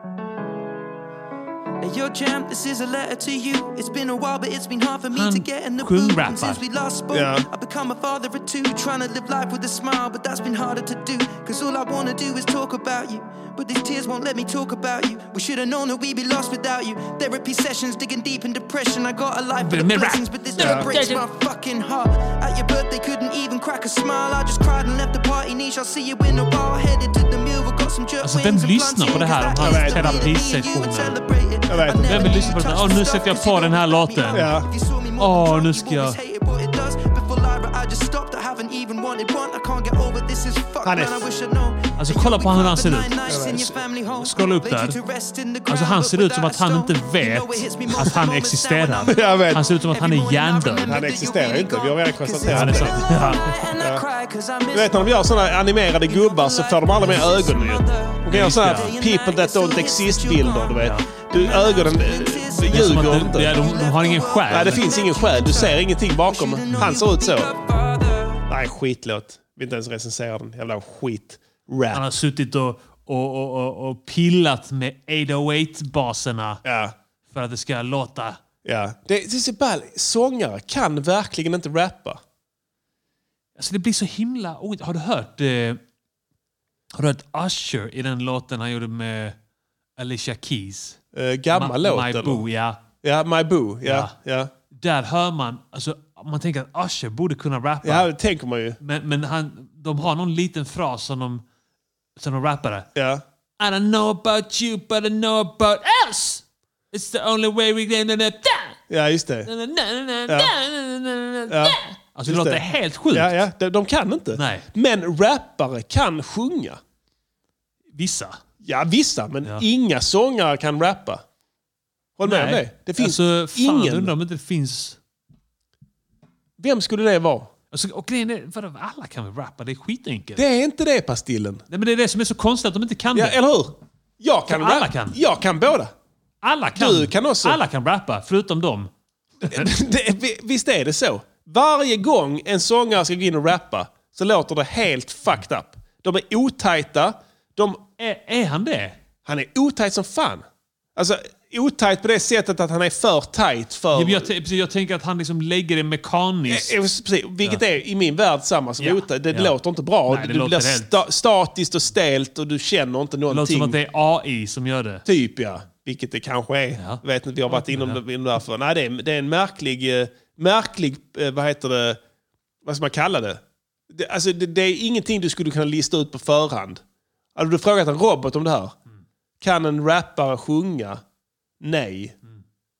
Hey, yo, champ, this is a letter to you. It's been a while, but it's been hard for me Han to get in the sjöng mood. rap, And since va? we last spoke, Ja. I've become a father of two, trying to live life with a smile, but that's been harder to do. Cause all I wanna do is talk about you. But these tears won't let me talk about you. We should have known that we'd be lost without you. Therapy sessions, digging deep in depression. I got a life full of Remember. blessings, but this never breaks my fucking heart. At your birthday, couldn't even crack a smile. I just cried and left the party niche. I'll see you in a while. Headed to the mill, we got some jerk Alltså, vem wings and lyssnar blunt på det här? here, 'cause De that här is the way that me and you would terapisessionerna. celebrate. vet inte. Vem vill lyssna er på den här? Åh, nu sätter jag på den här låten. Ja. Åh, nu ska jag... Han är... Alltså kolla på hur han ser ut. Scrolla upp där. Alltså han ser ut som att han inte vet att han existerar. Jag vet. Han ser ut som att han är hjärndöd. Han existerar inte, vi har redan konstaterat Ja, det. Är sant. Ja. Ja. Du vet när de gör sådana animerade gubbar så får de aldrig med ögonen ju. De kan göra sådana här people that don't exist-bilder, du vet. Du, ögonen eh, Det Som att de, ljuger de, inte. de har ingen själ. Nej, det finns ingen själ. Du ser ingenting bakom. Han ser ut så. Nej, skitlåt. Vi inte ens recensera den. Jävla skit. Han har Rap. suttit och, och, och, och, och pillat med 808-baserna Ja. för att det ska låta... Ja. Det, det är så ball. Sångare kan verkligen inte rappa. Alltså det blir så himla... Oj, har du hört... Eh, har du hört Usher i den låten han gjorde med Alicia Keys? Eh, gammal Ma- låt, My eller? Boo, ja. Ja, My Boo. Ja, ja. Där hör man... Alltså, man tänker att Usher borde kunna rappa. Ja, det tänker man ju. Men, men han, de har någon liten fras som de, som de rappade. Ja. I don't know about you, but I know about us! It's the only way we can... Ja, just det. Ja. Alltså det Just låter det. helt sjukt. Ja, ja. De, de kan inte. Nej. Men rappare kan sjunga. Vissa. Ja, vissa. Men Ja. inga sångare kan rappa. Håll med om det. Det finns alltså, fan, ingen. undrar om det inte finns... Vem skulle det vara? Alltså, och grejen är, vadå, alla kan väl rappa? Det är skitenkelt. Det är inte det, Pastillen. Nej, men det är det som är så konstigt, att de inte kan Ja, det. eller hur? Jag kan För alla rappa. kan. Jag kan båda. Alla kan. Du kan också. Alla kan rappa, förutom dem. Det, vi- visst är det så? Varje gång en sångare ska gå in och rappa så låter det helt fucked up. De är otajta. De, Är, är han det? han är otajt som fan. Alltså otajt på det sättet att han är för tajt för... Ja, men Jag, t- precis, jag tänker att han liksom lägger det mekaniskt. Eh, eh, Precis, vilket är i min värld samma som Ja, otajt. Det ja. låter inte bra. Nej, det du låter blir helt- sta- statiskt och stelt och du känner inte Det låter någonting. som att det är AI som gör det. Typ ja, vilket det kanske är. Ja. Jag vet inte, vi har varit inom, inom det här för. Nej, det är, det är en märklig, eh, märklig, eh, vad heter det, vad ska man kalla det? Det, alltså, det, det är ingenting du skulle kunna lista ut på förhand. Hade du frågat en robot om det här? Mm. Kan en rappare sjunga? Nej. Mm.